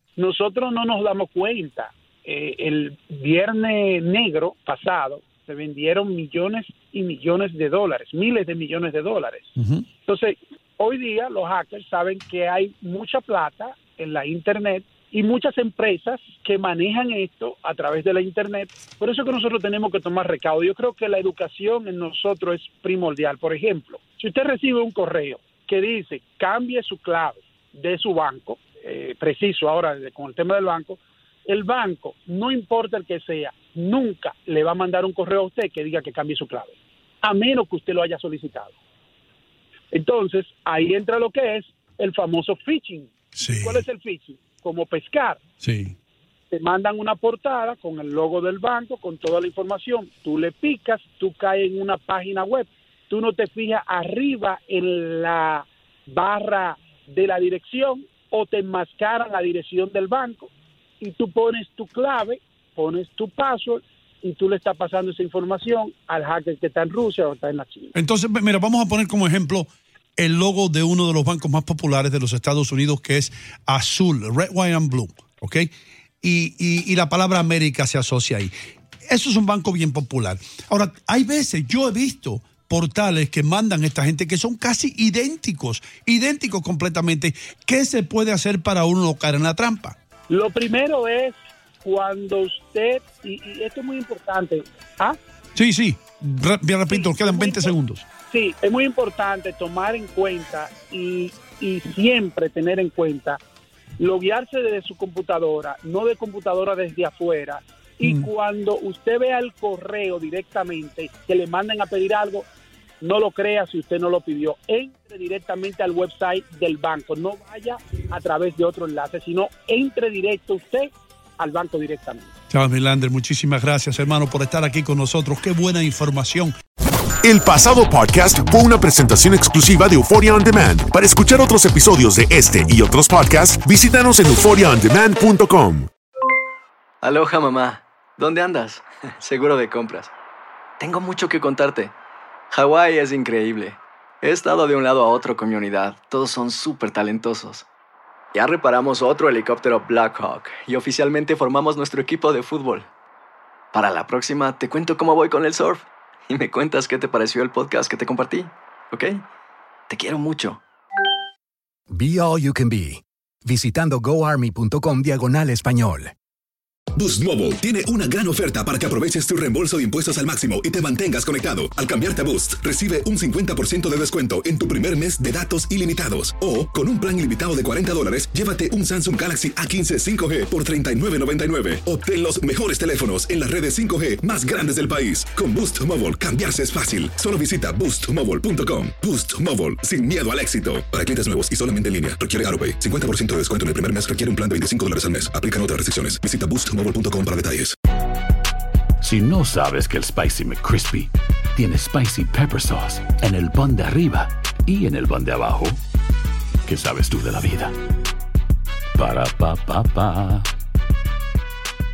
nosotros no nos damos cuenta. el viernes negro pasado, se vendieron millones y millones de dólares, miles de millones de dólares. Entonces, hoy día los hackers saben que hay mucha plata en la Internet y muchas empresas que manejan esto a través de la Internet. Por eso que nosotros tenemos que tomar recaudo. Yo creo que la educación en nosotros es primordial. Por ejemplo, si usted recibe un correo que dice cambie su clave de su banco, eh, preciso ahora con el tema del banco, el banco, no importa el que sea, nunca le va a mandar un correo a usted que diga que cambie su clave, a menos que usted lo haya solicitado. Entonces, ahí entra lo que es el famoso phishing. ¿Cuál es el phishing? Como pescar. Sí. Te mandan una portada con el logo del banco, con toda la información. Tú le picas, tú caes en una página web. Tú no te fijas arriba en la barra de la dirección o te enmascaran la dirección del banco y tú pones tu clave, pones tu password y tú le estás pasando esa información al hacker que está en Rusia o está en la China. Entonces, mira, vamos a poner como ejemplo el logo de uno de los bancos más populares de los Estados Unidos, que es azul, red, white and blue, ¿ok? Y, y, la palabra América se asocia ahí. Eso es un banco bien popular. Ahora, hay veces, yo he visto portales que mandan esta gente que son casi idénticos, idénticos completamente. ¿Qué se puede hacer para uno no caer en la trampa? Lo primero es cuando usted, y, esto es muy importante, ¿ah? Sí, sí, bien repito, quedan 20 segundos. Sí, es muy importante tomar en cuenta y, y siempre tener en cuenta loguearse desde su computadora, no de computadora desde afuera. Y mm. cuando usted vea el correo directamente que le manden a pedir algo, no lo crea si usted no lo pidió. Entre directamente al website del banco. No vaya a través de otro enlace, sino entre directo usted al banco directamente. Charles Milander, muchísimas gracias, hermano, por estar aquí con nosotros. Qué buena información. El pasado podcast fue una presentación exclusiva de Euphoria On Demand. Para escuchar otros episodios de este y otros podcasts, visítanos en euphoriaondemand.com. Aloha, mamá. ¿Dónde andas? Seguro de compras. Tengo mucho que contarte. Hawái es increíble. He estado de un lado a otro con mi unidad. Todos son súper talentosos. Ya reparamos otro helicóptero Blackhawk y oficialmente formamos nuestro equipo de fútbol. Para la próxima te cuento cómo voy con el surf y me cuentas qué te pareció el podcast que te compartí, ¿ok? Te quiero mucho. Be All You Can Be, visitando goarmy.com diagonal español. Boost Mobile tiene una gran oferta para que aproveches tu reembolso de impuestos al máximo y te mantengas conectado. Al cambiarte a Boost, recibe un 50% de descuento en tu primer mes de datos ilimitados. O, con un plan ilimitado de 40 dólares, llévate un Samsung Galaxy A15 5G por $39.99. Obtén los mejores teléfonos en las redes 5G más grandes del país. Con Boost Mobile, cambiarse es fácil. Solo visita boostmobile.com. Boost Mobile, sin miedo al éxito. Para clientes nuevos y solamente en línea, requiere AroPay. 50% de descuento en el primer mes requiere un plan de 25 dólares al mes. Aplican otras restricciones. Visita Boost para detalles. Si no sabes que el Spicy McCrispy tiene Spicy Pepper Sauce en el pan de arriba y en el pan de abajo, ¿qué sabes tú de la vida? Para, pa, pa, pa.